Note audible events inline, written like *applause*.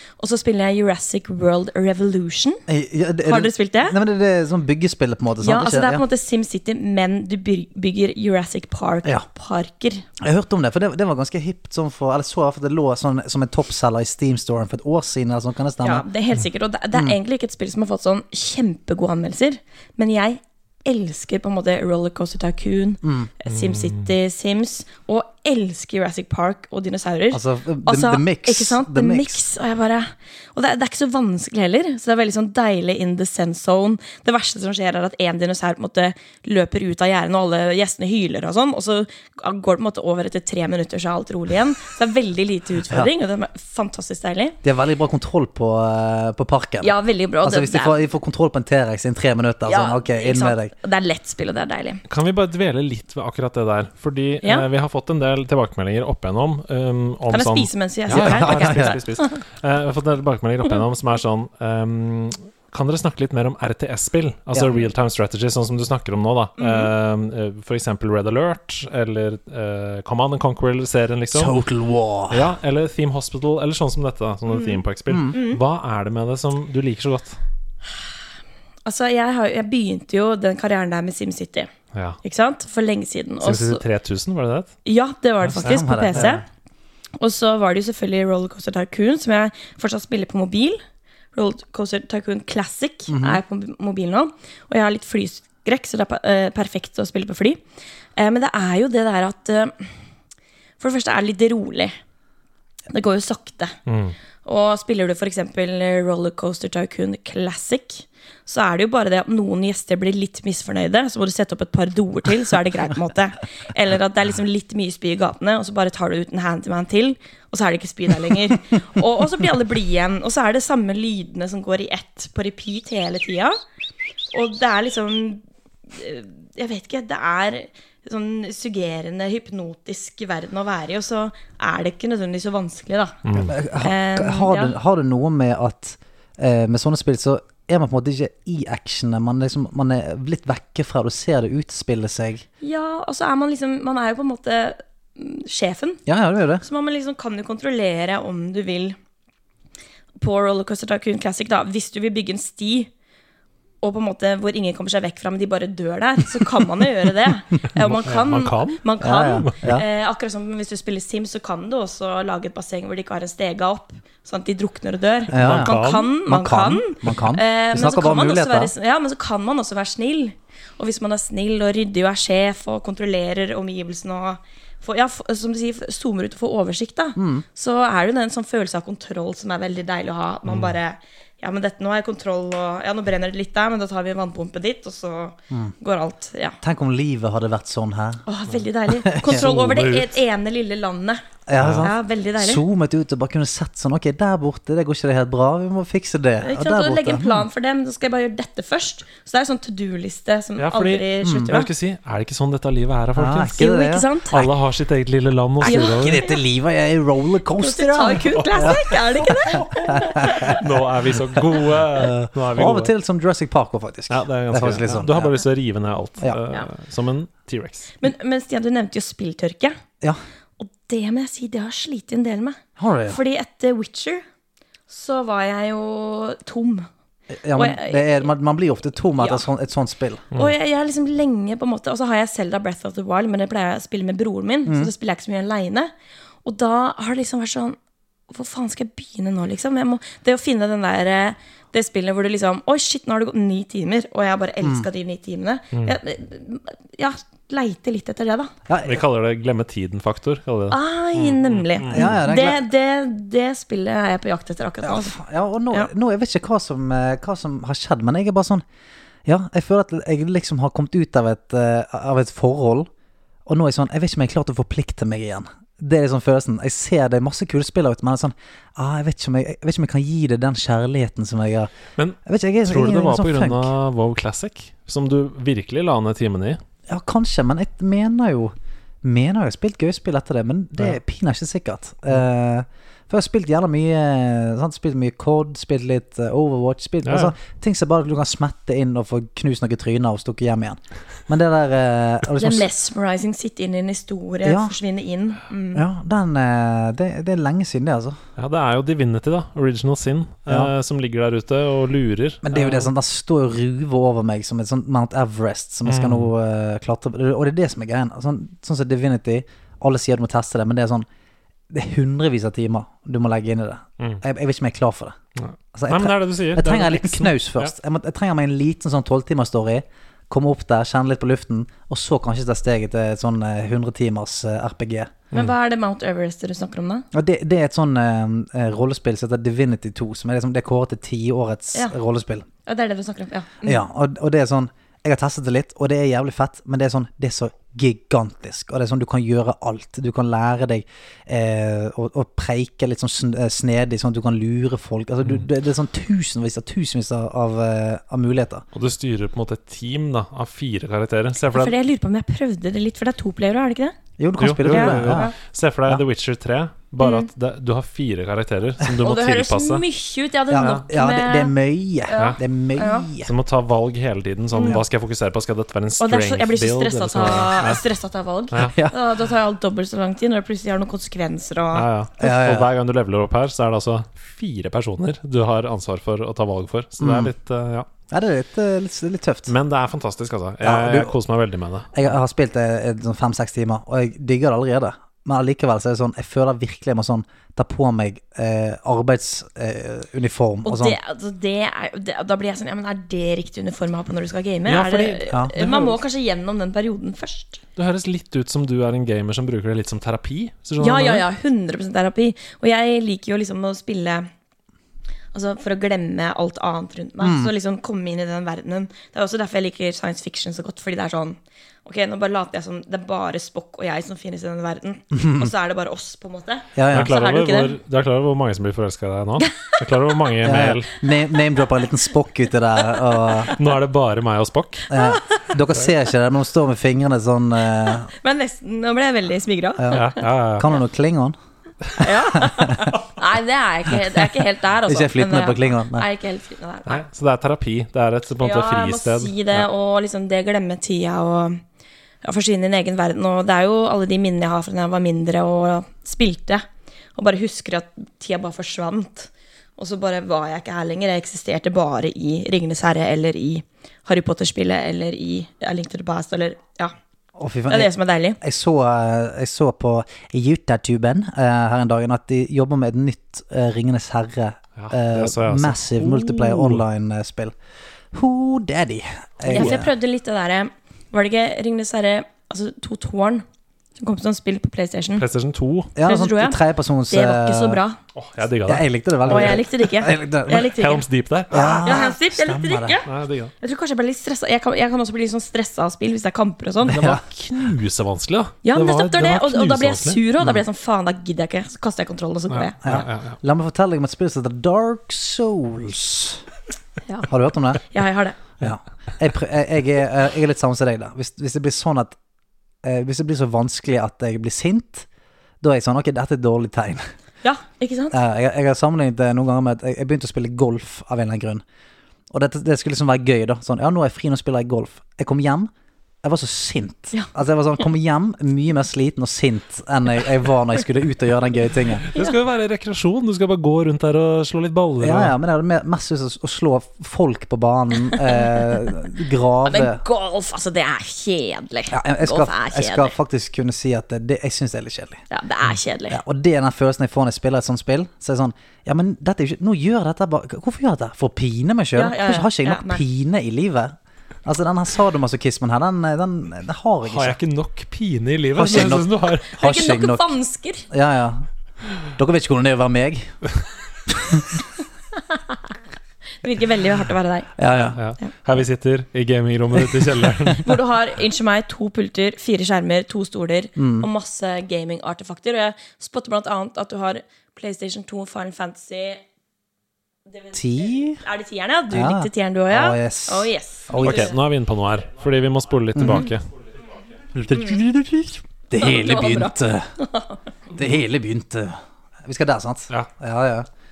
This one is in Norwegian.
Og så spiller jeg Jurassic World Revolution. Har dere spilt det? Nei, men det, det er sånn byggespillet, på en måte. Sant? Ja, altså Det er på en Ikke- måte SimCity, men du byg- bygger Jurassic Ja. Park-parker. ja. Jeg hørte om det, for det, det var ganske hipt. Sånn for, eller så jeg for at det lå sånn, som en toppselger i Steam-storen for et år siden, eller sånn, kan det Ja. stemme? det er helt sikkert. Og det, Mm. det er egentlig ikke et spill som har fått sånn kjempegode anmeldelser, men Mm. jeg elsker på en måte Rollercoaster Tycoon, SimCity, Sims, og elsker Jurassic Park og dinosaurer. Altså, the, Altså, the mix. Ikke sant? The mix. Og, jeg bare, og det, er- det er ikke så vanskelig heller, så det er veldig sånn deilig in the sense zone. Det verste som skjer, er at én dinosaur på en måte løper ut av gjerdet, og alle gjestene hyler, og sånn, og så går det på en måte over etter tre minutter, så er alt rolig igjen. Så det er veldig lite utfordring, og det er fantastisk deilig. De har veldig bra kontroll på, eh, på parken. Ja, veldig bra. altså, det, hvis de det er- får, de får kontroll på en T-rex innen tre minutter, ja, sånn, ok, ikke inn med sant? deg. Og Det er lett spill, og det er deilig. Kan vi bare dvele litt ved akkurat det der? Fordi Ja. eh, vi har fått en del tilbakemeldinger opp igjennom um, om Kan jeg sånn spise mens jeg Ja, sitter ja, her? ja, Ok. spis, spis, spis. Eh, Jeg har fått en del tilbakemeldinger opp igjennom som er sånn ehm, Kan dere snakke litt mer om RTS-spill? Altså Ja. real time strategy, sånn som du snakker om nå, da. Mhm. Mm. for eksempel Red Alert, eller eh, Command and Conquer-serien, liksom. Total war. ja, eller Theme Hospital, eller sånn som dette. da, Mhm. Sånne theme park-spill. Hva er det med det som du liker så godt? Altså, jeg, har, jeg begynte jo den karrieren der med SimCity, Ja. ikke sant? For lenge siden. og så- SimCity 3000, var det det? het? Ja, det var det Ja, faktisk, på stemmer det. PC. Ja. Og så var det jo selvfølgelig Rollercoaster Tycoon, som jeg fortsatt spiller på mobil. Rollercoaster Tycoon Classic Mhm. er på mobil nå. Og jeg har litt flyskrekk, så det er pa- eh, perfekt å spille på fly. Eh, men det er jo det der at eh, For det første er det litt rolig. Det går jo sakte. Mm. Og spiller du f.eks. Rollercoaster Tycoon Classic, så er det jo bare det at noen gjester blir litt misfornøyde, så må du sette opp et par doer til, så er det greit. på en måte Eller at det er liksom litt mye spy i gatene, og så bare tar du ut en handyman til, og så er det ikke spy der lenger. Og, og så blir alle blide igjen. Og så er det samme lydene som går i ett på repeat hele tida. Og det er liksom eh, Jeg vet ikke. Det er sånn suggerende, hypnotisk verden å være i, og så er det ikke nødvendigvis så vanskelig, da. Mm. Har, Um, Eh, har, du, ja. har du noe med at eh, med sånne spill så er man på en måte ikke i actionet, man, liksom, man er litt vekke fra det, du ser det utspille seg. Ja, og så er man liksom Man er jo på en måte mm, sjefen. Ja, ja, det er jo det. Så man liksom kan jo kontrollere om du vil på Rollercoaster Tycoon Classic, da, hvis du vil bygge en sti og på en måte hvor ingen kommer seg vekk fra, men de bare dør der, så kan man jo gjøre *laughs* det. Eh, Og man kan. Man kan? Man kan. Ja, ja, ja. Eh, akkurat som hvis du spiller Sims, så kan du også lage et basseng hvor de ikke har en stege opp, sånn at de drukner og dør. Ja, ja. Man kan, Mm, man kan. Man kan. Eh, Vi men, så snakker kan bare om man også muligheter. være, ja, men så kan man også være snill. Og hvis man er snill og ryddig og er sjef og kontrollerer omgivelsene og får, ja, f- som du sier, f- zoomer ut og får oversikt, da, Mm. så er det jo den sånn følelse av kontroll som er veldig deilig å ha. At Mm. Man bare Ja, men dette, nå har jeg kontroll, og ja, nå brenner det litt der, men da tar vi en vannpumpe dit, og så Mm. går alt. Ja. Tenk om livet hadde vært sånn her. Åh, veldig *laughs* deilig. Kontroll over det Zoome e- ene lille landet. Ja, sant? Ja, veldig deilig. Zoomet ut og bare kunne sett sånn Ok, der borte, det går ikke det helt bra, vi må fikse det. Ikke Og sant? der Og legge en borte. plan for dem. Så skal jeg bare gjøre dette først. Så det er en sånn to do-liste som Ja, fordi aldri mm, jeg slutter. da. skulle si, Er det ikke sånn dette livet er, da, Ja, folkens? er Jo, det, ja? ikke sant? Alle har sitt eget lille land å Ja. styre Ikke over. dette livet, jeg er i rollercoaster, da. *laughs* Tycoon Classic, er det ikke det? Nå er vi så gode! Nå er Og vi Eh, av og gode. til som Jurassic Park også, faktisk. Ja, det er ganske faktisk litt ja. sånn, Du har ja. bare lyst til å rive ned alt. Ja. eh, Ja. Som en T-rex. Men, men Stian, du nevnte jo spilltørke. Ja. Og det må jeg si, det har slitt en del med. Har du det? Fordi etter Witcher så var jeg jo tom. Ja, men Og jeg- det er, man, man blir ofte tom etter Ja. et sånt- et sånt spill. Og jeg, jeg er liksom lenge på en måte Og så har jeg Selda Breath of the Wild, men det pleier jeg å spille med broren min. Mm. Så det spiller jeg ikke så mye aleine. Og da har det liksom vært sånn Hvor faen skal jeg begynne nå, liksom? Jeg må, det å finne den der eh, det spillet hvor du liksom Oi, shit, nå har det gått ni timer. Og jeg har bare Mm. elska de ni timene. Jeg, ja, leite litt etter det, da. Ja, Vi kaller det 'glemme tiden-faktor'. kaller vi Ah. det. Ai, nemlig. Mm. Ja, ja, det det, er det, det spillet er jeg på jakt etter akkurat nå. altså. ja og nå, Ja. nå jeg vet ikke hva som, eh, hva som har skjedd, men jeg er bare sånn Ja, jeg føler at jeg liksom har kommet ut av et, eh, av et forhold, og nå er jeg sånn Jeg vet ikke om jeg er klar til å forplikte meg igjen. Det er liksom følelsen. Jeg ser det er masse kule spill ut, men jeg er sånn ah, jeg, vet ikke om jeg, jeg vet ikke om jeg kan gi det den kjærligheten som jeg har Men Jeg vet ikke, jeg er, tror du jeg er det var sånn pga. funk. Av WoW Classic? Som du virkelig la ned timene i? Ja, kanskje, men jeg mener jo Mener jeg har spilt gøy spill etter det, men det Ja. er pinadø ikke sikkert. Eh, for jeg har spilt jævla mye sant? Spilt mye Cod, spilt litt eh, Overwatch spilt, Ja, ja. Altså, Ting som bare du kan smette inn og få knust noen tryner og stukket hjem igjen. Men det der eh, og Det liksom- er mesmerizing, sitte inn i en historie, Ja. forsvinne inn. Mm. ja, den, eh, det, det er lenge siden, det, altså. Ja, det er jo Divinity, da. Original Sin. Ja. Eh, som ligger der ute og lurer. Men det er jo det Eh, sånn, der står jo ruver over meg som et sånt Mount Everest som jeg skal nå Mm. eh, klatre på. Og det er det som er greien. Sånn, sånn som Divinity. Alle sier du må teste det, men det er sånn Det er hundrevis av timer du må legge inn i det. Mm. Jeg, jeg vet ikke om jeg er klar for det. Nei. Altså, Nei, jeg, men det tre er det du sier. jeg Det er trenger en det liten liksom. knaus først. Jeg, må, jeg trenger meg en liten sånn tolvtimersstory. Komme opp der, kjenne litt på luften, og så kanskje ta steget til et sånn eh, hundretimers RPG. Men hva er det Mount Everest du snakker om, da? Og det, det er et sånn eh, rollespill som heter Divinity 2, som er liksom, det er kåret til tiårets Ja. rollespill. Ja, det er det du snakker om. Ja. Mm. Ja, og, og det er sånn Jeg har testet det litt, og det er jævlig fett, men det er sånn Det er så gigantisk, og det er sånn du kan gjøre alt. Du kan lære deg eh, å, å preike litt sånn sn- eh, snedig, sånn at du kan lure folk. Altså, du, det, det er sånn tusenvis av tusenvis av, av, eh, av muligheter. Og du styrer på en måte et team da, av fire karakterer. Se for For deg, jeg lurer på om jeg prøvde det litt, for det er to playere, er det ikke det? Jo, du kan Jo, spille jo, det. jo, Ja, jo. ja. se for Ja. deg The Witcher 3, bare at det, du har fire karakterer som du må Mm. Og det høres tilpasse. mye ut. Jeg hadde Ja, nok ja det, det er med mye. Ja. Det er mye. Så du må ta valg hele tiden. Sånn, Hva skal jeg fokusere på? Skal dette være en Og det er strength så, build? jeg blir så eller stressa skal det være- av Ja. stressa av valg. Ja. Ja. Da, da tar jeg alt dobbelt så lang tid, når det plutselig har noen konsekvenser og Ja, ja. Ja, ja, ja. Og hver gang du leveler opp her, så er det altså fire personer du har ansvar for å ta valg for. Så Mm. det er litt, eh, ja. Ja, det er litt, eh, litt, litt tøft. Men det er fantastisk, altså. Jeg, Ja, du- jeg koser meg veldig med det. Jeg har spilt det eh, sånn fem-seks timer, og jeg digger det allerede. Men allikevel så er det sånn, jeg føler virkelig jeg må sånn ta på meg eh, arbeidsuniform eh, uniform Og og sånn. det, altså, det er, jo- det, da blir jeg sånn Ja, men er det riktig uniform å ha på når du skal game? Ja, er det, fordi- ja. Man må kanskje gjennom den perioden først. Det høres litt ut som du er en gamer som bruker det litt som terapi. hvis du skjønner Ja, hva jeg ja, mener. ja. 100 terapi. Og jeg liker jo liksom å spille Altså For å glemme alt annet rundt meg. Mm. Så liksom komme inn i den verdenen. Det er også derfor jeg liker science fiction så godt. Fordi det er sånn Ok, nå bare later jeg som det er bare Spock og jeg som finnes i den *laughs* verden. Og så er det bare oss, på en måte. Ja, Du ja. er klar Så er det over jo ikke hvor, du er klar over hvor mange som blir forelska i deg *laughs* nå? Du er klar over hvor mange mail Eh, Name- Name-dropper en liten spokk uti der, og Nå er det bare meg og Spock. eh, Dere ser ikke det, men hun står med fingrene sånn eh, Men nesten. Nå ble jeg veldig smigra. Ja, ja, ja. Kan hun noe klingon? Ja. Nei, det er jeg ikke, det er ikke helt der, altså. Ikke flytende Men det- på klingon, nei. Jeg er ikke helt flytende der. Nei, så det er terapi. Det er et på en måte ja, jeg fristed. må si det, og liksom det glemme tida og ja, forsvinne i en egen verden. Og det er jo alle de minnene jeg har fra da jeg var mindre og spilte, og bare husker at tida bare forsvant. Og så bare var jeg ikke her lenger. Jeg eksisterte bare i Ringenes herre eller i Harry Potter-spillet eller i A Link to the Past eller Ja. Å, fy Det er faen. det Jeg, som er deilig. jeg, så, eh, jeg så på YouTube-tuben eh, her en dag at de jobber med et nytt eh, Ringenes herre. Ja, eh, det så jeg også. Oh. massive multiplayer online-spill. Ho daddy. Ja, for jeg eh, prøvde litt det derre Var det ikke Ringenes herre, altså To tårn, som kom som spill på PlayStation? PlayStation 2. Ja, Prøvde, sånn tror jeg. trepersons Det var ikke så eh, bra. Åh, jeg digga Ja, det. jeg likte det veldig Og jeg likte det ikke. *laughs* Jeg likte det. Ah, Jeg likte det ikke. Helms Deep der. Ja, hands up, jeg likte det stemmer det. ikke. Nei, jeg digga det. Jeg tror kanskje jeg ble litt stresset. Jeg kan, jeg kan også bli litt sånn stressa av spill hvis det er kamper og sånn. Det var knusevanskelig, da. Ja, men var- nettopp det var det. var Og, og da ble jeg knusevanskelig. sur òg. Da ble jeg sånn faen, da gidder jeg ikke. Så kaster jeg kontrollen, og så går jeg. Ja, ja, ja. La meg fortelle deg om et spill som heter Dark Souls. Ja. Har du hørt om det? Ja, jeg har det. Ja. Jeg, prø- jeg, jeg, er, eh, jeg er litt samme som deg, da. Hvis, hvis det blir sånn at eh, Hvis det blir så vanskelig at jeg blir sint, da er jeg sånn Ok, dette er et dårlig tegn. Ja, ikke sant? Eh, jeg, jeg har sammenlignet det noen ganger med at jeg, jeg begynte å spille golf av en eller annen grunn. Og dette, det skulle liksom være gøy, da. Sånn, ja, nå er jeg fri, nå spiller jeg golf. Jeg kom hjem, jeg var så sint. Ja. Altså, jeg var sånn, kom hjem mye mer sliten og sint enn jeg, jeg var når jeg skulle ut og gjøre den gøye tingen. Det skal jo være rekreasjon. Du skal bare gå rundt der og slå litt baller. Ja, og- ja, men jeg hadde mer- mest lyst til å slå folk på banen, eh, Men grave golf, altså, det er kjedelig. ja, jeg, jeg, skal, golf er jeg skal kjedelig. faktisk kunne si at det, det, jeg syns det er litt kjedelig. Ja, det er kjedelig. Ja, og det er den følelsen jeg får når jeg spiller et sånt spill. Så er det sånn Ja, men dette er jo ikke Nå gjør jeg dette bare Hvorfor gjør jeg dette? For å pine meg sjøl? Ja, ja, ja. Har ikke jeg nok Ja, nei. pine i livet? Altså, den her sadomasochismen her, den, den, den har jeg ikke. Har jeg ikke nok pine i livet? Har ikke Jeg synes du har. Det er ikke nok vansker. Ja, ja. Dere vet ikke hvordan det er å være meg? Det virker veldig hardt å være deg. Ja, ja. Ja. Her vi sitter, i gamingrommet ute i kjelleren. Hvor du har unnskyld meg, to pulter, fire skjermer, to stoler og masse gaming-artefakter. Og jeg spotter blant annet at du har PlayStation 2, Final Fantasy Ti? Er det tieren, ja? Du Ja. likte tieren, du òg, ja? Å, *laughs* yes. Mhm. Å, yes. Oh, Ok, nå er vi inne på noe her, fordi vi må spole litt tilbake. Det Det hele var bra. begynte. Det hele begynte. Vi skal der, sant? Ja. Ja, ja.